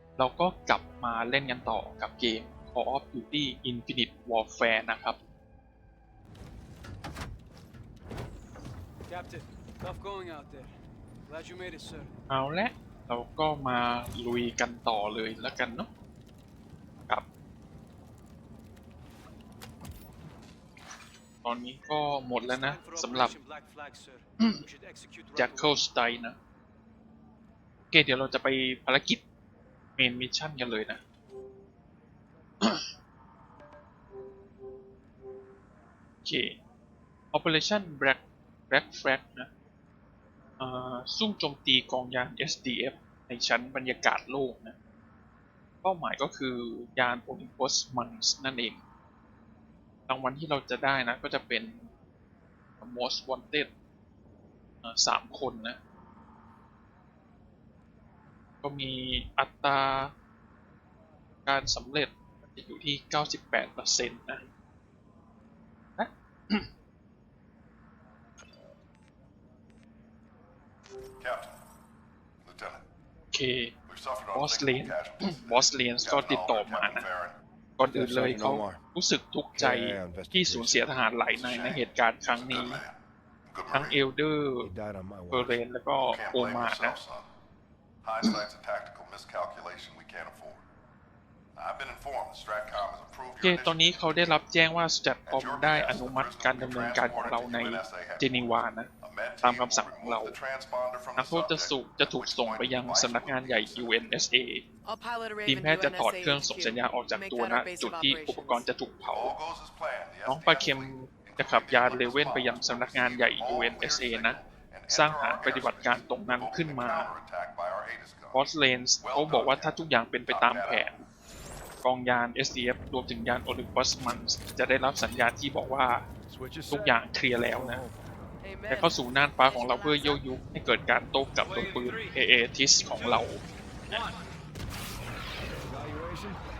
เราก็กลับมาเล่นกันต่อกับเกม Call of Duty Infinite Warfare นะครับ Captain, tough going out there. Glad you made it, sir. เอาละเราก็มาลุยกันต่อเลยแล้วกันเนาะครับ ตอนนี้ก็หมดแล้วนะ Time for สำหรับ Operation Black Flag, sir. Mm. We should execute right Jackal away. Style นะโอเคเดี๋ยวเราจะไปภารกิจเมนมิชชั่นกันเลยนะ โอเค Operation Black Black Flag นะอ่อซุ่มโจมตีกองยาน SDF ในชั้นบรรยากาศโลกนะ เป้าหมายก็คือยาน Olympus Mons นั่นเอง รางวัลที่เราจะได้นะ ก็จะเป็น Most Wanted เอ่อสามคนนะ ก็มีอัตราการสำเร็จจะอยู่ที่ 98%นะนะ Captain, Lieutenant, โอเค we've suffered Boss unthinkable Lane casualties. บอสเลนส์ก็ Captain ติดต่อ Oliver, มา Captain นะ Farron, ก่อนอื่นเลย Yes, sir, เขา no more. รู้สึกทุกข์ใจ Yeah, yeah, investigate ที่สูญเสียทหารหลายนายในเหตุการณ์ครั้ง good นี้ man, good ทั้ง Marine. เอลเดอร์ He died on my เบอร์ watch. เรนแล้วก็ Can't โอ blame มานะ yourself, son. Hindsight's a tactical miscalculation we can't afford. I've been informed that Stratcom has โอ approved เค your ตอนนี้ initiative. เขาได้รับแจ้งว่าสแตทคอ At ม your ได้ behest, อ the นุมัติ prisoner การ will be ดำเนินการของเรา transported ใน to UNSA เจนีวานะ A med ตาม team คำสั่ง will ของเรา remove the transponder from นั the กโทษจะ subject, สุจะถูก at which ส่ง point ไป the ยัง device สำนัก will งาน be ใหญ่ used. UNSA I'll pilot a ทีม Raven แพทย์จะถอดเครื่องส่งสัญญาณออกจาก Make ตัว that ณ our base จุด of ที่อุปกรณ์ operations. จะถูกเผา All goes as planned. The น้อง SDF ปาเค็ม fleet, จะขับยาน including เลเว่นไปยังสำนักงานใหญ่ all clear UNSA นะ signal and สร้าง enter ฐาน our ปฏิบัติการ airspace, ตรงนั้นขึ้น provoking มา a counterattack by our Aegis guns. บอสเลนส์เขาบอกว่าถ้าทุกอย่างเป็นไปตามแผน กองยาน SDF รวมถึงยาน Olympus Mons จะได้รับสัญญาณที่บอกว่า Switch your ทุก set. อย่างเคลียร์แล้วนะ Amen. และเข้าสู่น่านฟ้าของเราเพื่อโยกยุให้เกิดการโต้กลับโดยปืน AA TIS ของเรา Evaluation.